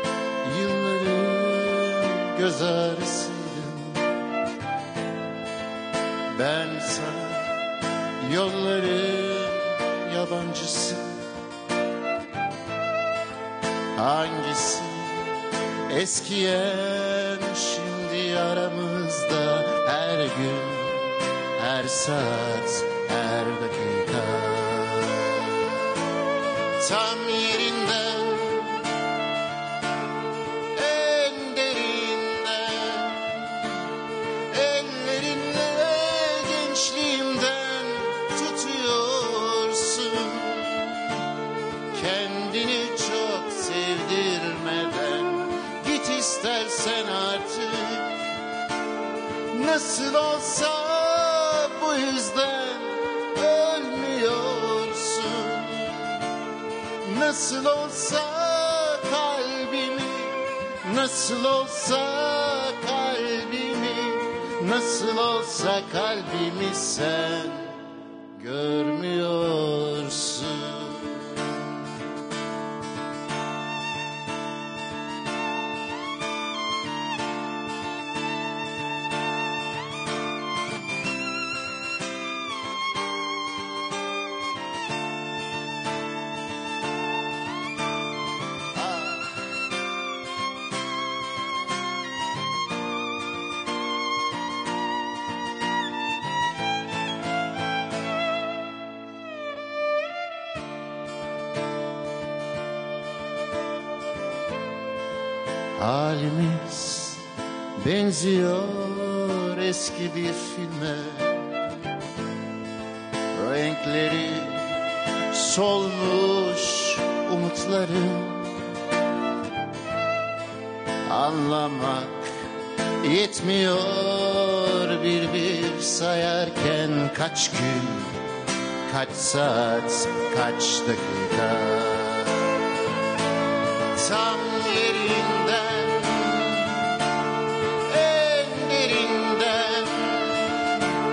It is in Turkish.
Kızarsın Ben sana yolların yabancısı Hangisi eskiyen şimdi aramızda Her gün, her saat, her dakika Tam yerinde en derinden Ellerinle gençliğimden tutuyorsun Kendini çok sevdirmeden git istersen artık Nasıl olsa bu yüzden ölmüyorsun Nasıl olsa kalbimi Nasıl olsa kalbimi Nasıl olsa kalbimi sen görmüyorsun Halimiz benziyor eski bir filme Renkleri solmuş umutların Anlamak yetmiyor bir bir sayarken Kaç gün, kaç saat, kaç dakika tam yerinden En derinden